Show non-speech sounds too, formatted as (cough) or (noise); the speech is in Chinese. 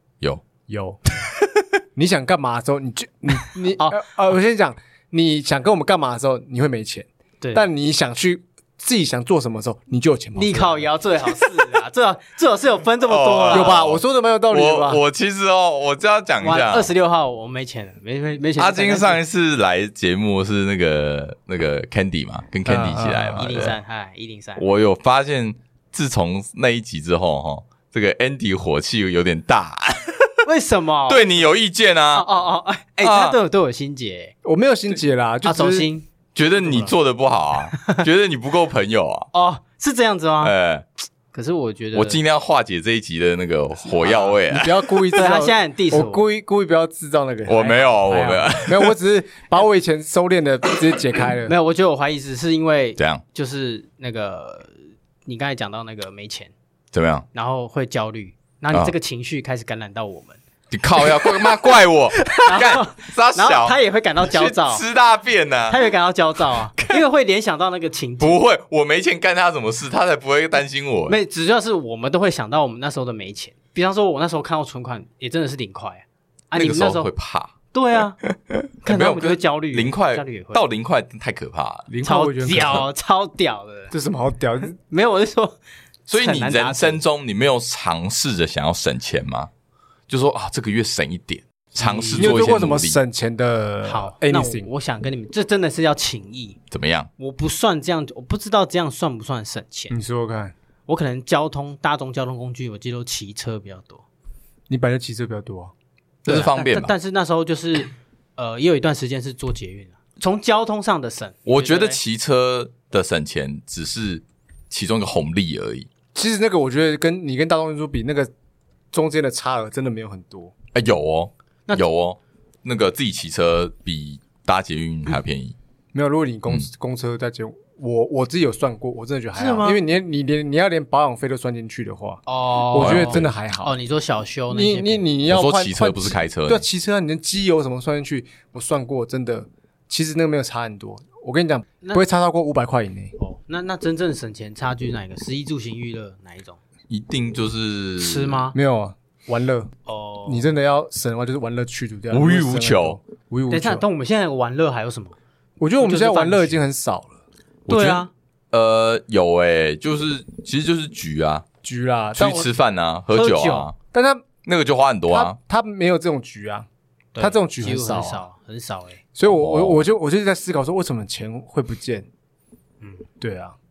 有有， (laughs) 你想干嘛的时候，你就你你哦呃呃，我先讲，你想跟我们干嘛的时候，你会没钱；对，但你想去自己想做什么的时候，你就有哦啊钱跑出来。你烤窑最好是啊， (laughs) 最好最好是有分这么多哦啦。有吧？我说的蛮有道理的吧我？我其实哦，我这要讲一完下二，十六号我没钱了，没没没钱。阿金上一次来节目是那个那个 Candy 嘛，跟 Candy 一起来嘛，啊一对零不对三，哎，一零三，我有发现，自从那一集之后，哈，这个 Andy 火气有点大，为什么？ (laughs) 对你有意见哦啊，哦哦，哎哎，啊他对我对我心结我没有心结啦，就啊，走只是心觉得你做的不好 (laughs) 啊，觉得你不够朋友啊，哦，是这样子吗？哎，可是我觉得我尽量化解这一集的那个火药味你啊，不要故意制对他造现。在很 diss 我故意故意不要制造那个，我没有，哎我还好没有，没有，我只是把我以前收敛的直接解开了。 (laughs) 没有，我觉得我怀疑只是因为怎样就是那个你刚才讲到那个没钱，怎么样？然后会焦虑，然后啊你这个情绪开始感染到我们，你靠要 (laughs) 怪妈怪我，干傻 (laughs) 然后小，他也会感到焦躁，去吃啊大便呢、他也会感到焦躁啊，因为会联想到那个情景。不会，我没钱干他什么事，他才不会担心我。没，只要是我们都会想到我们那时候的没钱。比方说，我那时候看到存款也真的是零块啊，啊那你个们时那时候会候怕，欸对啊，没看到有我们就会焦虑，零块焦虑也会到零块太可怕了。零块超我觉得很可怕屌，超屌的。这什么好 (laughs) 屌？没有，我是说，所以你很难达人生中你没有尝试着想要省钱吗？就说啊，这个月省一点，尝试你有做一做些过什努么力，省钱的？好，那我，anything 我想跟你们，这真的是要情谊。怎么样？我不算这样，我不知道这样算不算省钱。你说说看，我可能交通大众交通工具，我记得都骑车比较多，你本来就骑车比较多啊，这是方便但吧？但是那时候就是，呃，也有一段时间是坐捷运啊。从交通上的省，我觉觉得嘞骑车的省钱只是其中一个红利而已。其实那个我觉得跟你跟大众运输比，那个中间的差额真的没有很多。啊，有哦那，有哦，那个自己骑车比搭捷运还便宜。没有，如果你嗯公、公车在捷运，我我自己有算过，我真的觉得还是吗好，因为你连你连你要连保养费都算进去的话，哦，我觉得真的还好。哦，你说小修那些你你你要我说换骑车不是换开车对呢啊，，骑车啊你连机油什么算进去，我算过，真的其实那个没有差很多。我跟你讲，那不会差超过五百块以内。哦，那那真正省钱差距是哪一个？食衣住行娱乐哪一种？一定就是吃？吗？没有啊，玩乐，哦，你真的要省的话，就是玩乐去除掉，无欲不会无省很求多，无欲无等一下，求。但我们现在玩乐还有什么？我觉得我们现在玩就是乐饭已经很少了，我觉对得啊，呃，有诶、就是其实就是局啊，局啦，出但去我吃饭啊，喝喝酒啊酒，但他那个就花很多啊他。他没有这种局啊，对他这种局几乎很少啊很少很少哎。所以我我哦我就我就在思考说，为什么钱会不见？嗯，对啊，